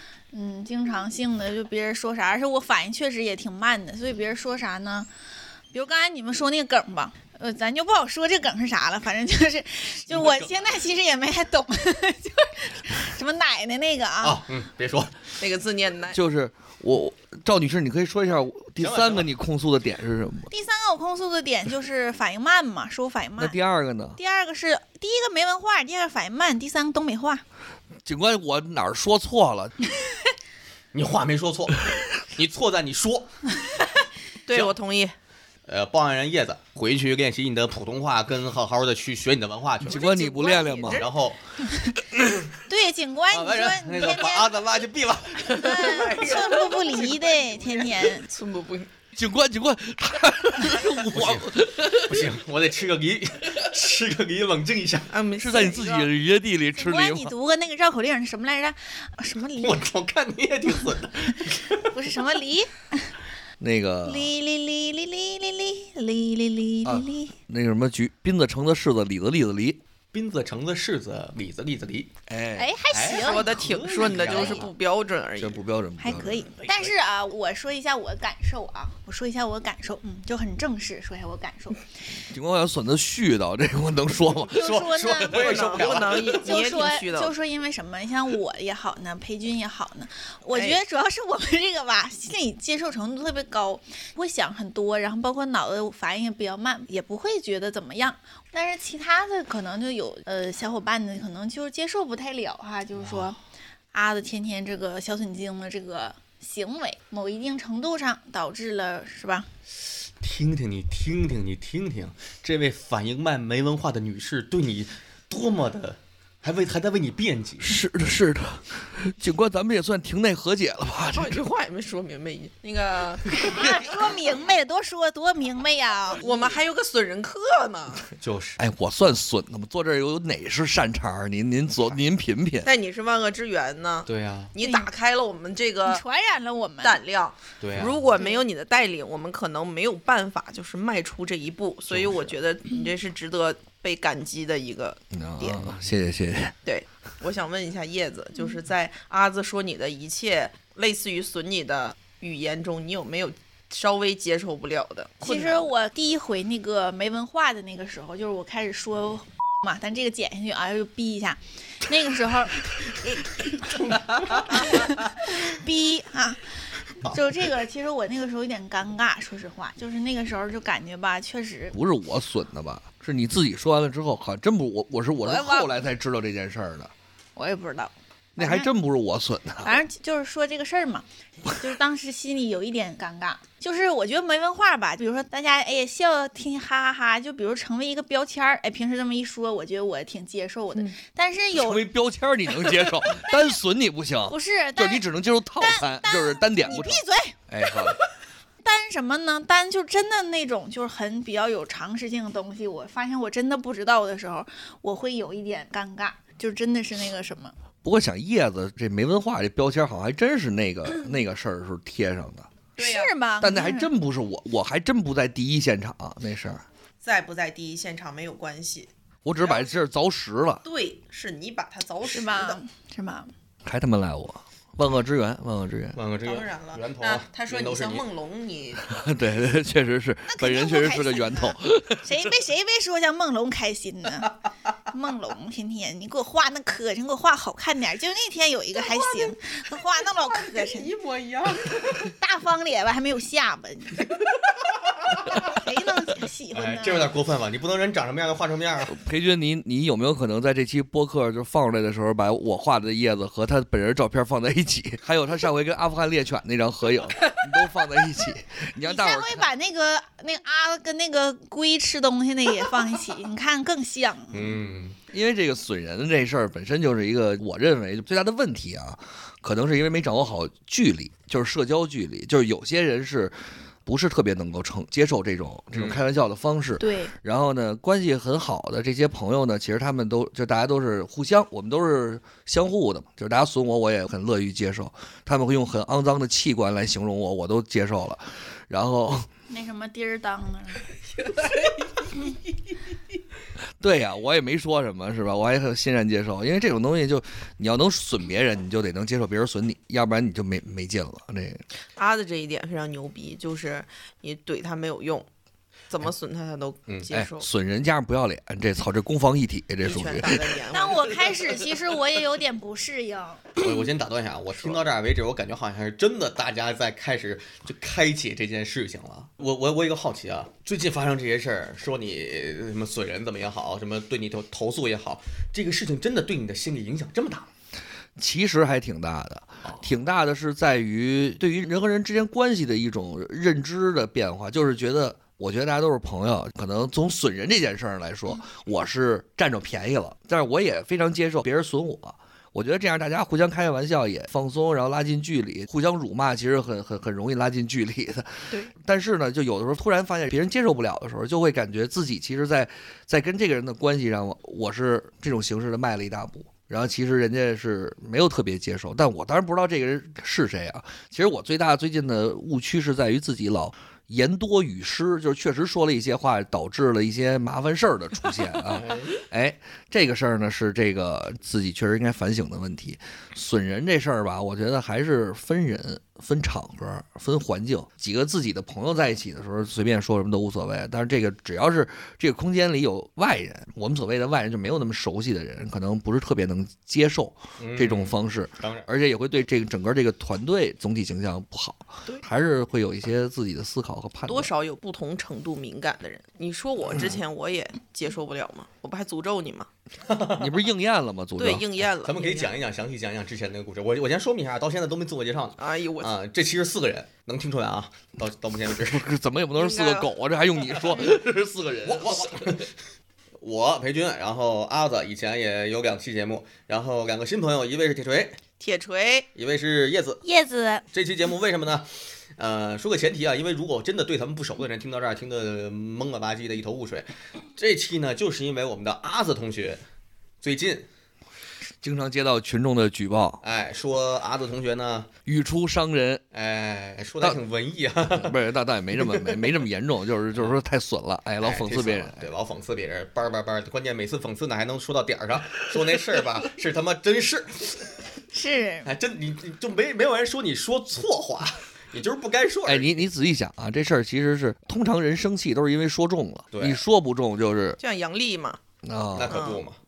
嗯，经常性的就别人说啥，而且我反应确实也挺慢的，所以别人说啥呢？比如刚才你们说那个梗吧。呃，咱就不好说这梗是啥了，反正就是，就是我现在其实也没太懂， 就是什么奶奶那个哦啊，啊，嗯，别说了，那个字念奶，就是我赵女士，你可以说一下我第行了三行了个你控诉的点是什么吗？第三个我控诉的点就是反应慢嘛，说我反应慢那。第二个呢？第二个是第一个没文化，第二个反应慢，第三个东北话。警官，我哪儿说错了？你话没说错，你错在你说。对行我同意。呃，报案人叶子，回去练习你的普通话，跟好好的去学你的文化去警了。官，你不练练吗？然后，对，警官，啊，你完说人你那个天把阿天德拉就 毙了。嗯寸步不离的，天天寸步不警官， 警官，他我不行，我得吃个梨， 吃个梨冷静一下。 啊，没事是在你自己的一个野地里吃警官，梨你吗？读个那个绕口令什么来着？啊什么梨我？啊我看你也挺损的。 不是什么梨？那个 梨梨梨梨梨梨梨梨梨梨啊梨梨。那个什么橘，斌子橙子柿子李子栗子梨。槟子、橙子、柿子、李子、栗子、梨，哎，哎，还行，说的挺顺的，就是不标准而已这。不标准，不还标准可以。嗯但是啊，我说一下我感受啊，我说一下我感受，嗯，就很正式，说一下我感受。警官，我想损他絮叨，这个我能说 吗？就说 说呢，说我也受能不了不了。 能，你你就也说挺虚就的。说因为什么？你像我也好呢，裴军也好呢，我哎觉得主要是我们这个吧，心理接受程度特别高，会想很多，然后包括脑子反应也比较慢，也不会觉得怎么样。但是其他的可能就有呃小伙伴呢，可能就是接受不太了哈，就是哦说啊阿的天天这个小损精的这个行为，某一定程度上导致了 是吧？听听你，听听你，听听这位反应慢、没文化的女士对你多么的，还为还在为你辩解。是的，是的，警官，咱们也算庭内和解了 吧？哦，你这话也没说明白一，那个啊，说明白了，多说多明白呀、 我们还有个损人课 呢。就是，哎，我算损的吗？坐这儿有哪是善茬儿？您您左您品 品。但你是万恶之源呢，对呀、你打开了我们这你个传染了我们。胆量。对啊呀、如果没有你的带领，我们可能没有办法就是迈出这一步。所以我觉得你这是值得被感激的一个。点啊，谢谢谢谢。对，我想问一下叶子，就是在阿子说你的一切类似于损你的语言中，你有没有稍微接受不了的困其难？实我第一回那个没文化的那个时候，就是我开始说嘛，咱这个剪下去啊，就逼一下。那个时候逼啊，就这个，其实我那个时候有点尴尬，说实话，就是那个时候就感觉吧，确实不是我损的吧？是你自己说完了之后，好像真不我我是我是我也忘后来才知道这件事儿的，我也不知道，那还真不是我损的。反正就是说这个事儿嘛，就是当时心里有一点尴尬，就是我觉得没文化吧，比如说大家哎呀笑，天天哈哈哈，就比如成为一个标签儿，哎，平时这么一说，我觉得我挺接受的，嗯但是成有为标签儿你能接受， 单损你不行，不是，就但是你只能接受套餐，就是单点不闭成。嘴，哎，好的，单什么呢？单就真的那种就是很比较有常识性的东西，我发现我真的不知道的时候，我会有一点尴尬，就真的是那个 什么。不过想叶子这没文化这标签，好像还真是那个那个事儿是贴上的，对呀是吧？但那还真不是我，我还真不在第一现场啊那事儿，在不在第一现场没有关系，我只是把这事儿凿实了，对，是你把它凿 实是吧的。？是吧？还他妈赖我。万恶之源，万恶之源，万哥这个当然了源，头那啊，他说源头你是像你梦龙， 你 对对，确实是，肯定本人确实是个源头。啊谁被谁被说像梦龙开心呢？梦龙天天你给我画那磕碜，你给我画好看点儿。就那天有一个还行，画那老磕碜，一模一样。大方脸吧还没有下巴，你 谁能喜欢哎呢？，这有点过分了，你不能人长什么样就画什么样啊！裴军，你你有没有可能在这期播客就放出来的时候，把我画的叶子和他本人照片放在一起，还有他上回跟阿富汗猎犬那张合影，你都放在一起，你让你大伙下儿回看。把那个那个阿跟那个龟吃东西那也放一起，你看更像。嗯，因为这个损人的这事儿本身就是一个我认为最大的问题啊，可能是因为没掌握好距离，就是社交距离，就是有些人是不是特别能够承接受这种这种嗯开玩笑的方式，对，然后呢，关系很好的这些朋友呢，其实他们都就大家都是互相，我们都是相互的嘛，就是大家损我，我也很乐于接受。他们会用很肮脏的器官来形容我，我都接受了。然后， 那什么滴儿当呢？对呀、我也没说什么，是吧？我还很欣然接受，因为这种东西就你要能损别人，你就得能接受别人损你，要不然你就没没劲了。这个他的这一点非常牛逼，就是你怼他没有用，怎么损他他都嗯接哎受，，损人加上不要脸，这操，这攻防一体，这一属拳于打在脸。 但我开始其实我也有点不适应，我我先打断一下啊，我听到这儿为止，我感觉好像是真的，大家在开始就开启这件事情了。我我我有一个好奇啊，最近发生这些事儿，说你呃什么损人怎么也好，什么对你投投诉也好，这个事情真的对你的心理影响这么大吗？其实还挺大的，挺大的是在于对于人和人之间关系的一种认知的变化，就是觉得。我觉得大家都是朋友，可能从损人这件事儿来说，我是占着便宜了，但是我也非常接受别人损我。我觉得这样大家互相开开玩笑也放松，然后拉近距离，互相辱骂其实很很很容易拉近距离的。对。但是呢，就有的时候突然发现别人接受不了的时候，就会感觉自己其实在在跟这个人的关系上，我我是这种形式的迈了一大步。然后其实人家是没有特别接受，但我当然不知道这个人是谁啊。其实我最大最近的误区是在于自己老言多语失，就是确实说了一些话，导致了一些麻烦事儿的出现啊。哎，这个事儿呢是这个自己确实应该反省的问题。损人这事儿吧，我觉得还是分人、分场合、分环境。几个自己的朋友在一起的时候，随便说什么都无所谓。但是这个只要是这个空间里有外人，我们所谓的外人就没有那么熟悉的人，可能不是特别能接受嗯这种方式，当然，而且也会对这个整个这个团队总体形象不好对。 还是会有一些自己的思考和判断。多少有不同程度敏感的人，你说我嗯之前我也接受不了吗？我不还诅咒你吗？你不是应验了吗？组对，长，应验了。哎咱们可以应验讲一讲，详细讲一讲之前那个故事。我我先说明一下，到现在都没自我介绍呢。了。哎呦我，啊、这其实四个人能听出来啊，到到目前为止。 怎么也不能是四个应该狗啊！这还用你说？这是四个人。我我 我我裴军，然后阿子以前也有两期节目，然后两个新朋友，一位是铁锤，铁锤，一位是叶子。叶子这期节目为什么呢？呃，说个前提啊，因为如果真的对咱们不熟的人听到这儿，听得懵了吧唧的，一头雾水。这期呢，就是因为我们的阿子同学最近，经常接到群众的举报，哎，说阿子同学呢，语出伤人， 哎，说的挺文艺啊，不是，那倒也没这么没没这么严重，就是就是说太损了，哎，老哎讽这刺算别人了，对，老讽刺别人，叭叭叭，关键每次讽刺呢还能说到点儿上，说那事儿吧 是他妈真事，是哎，真你你就没没有人说你说错话，你就是不该说而哎，已，你你仔细想啊，这事儿其实是通常人生气都是因为说中了，对你说不中就是就像杨丽嘛，啊那可不嘛。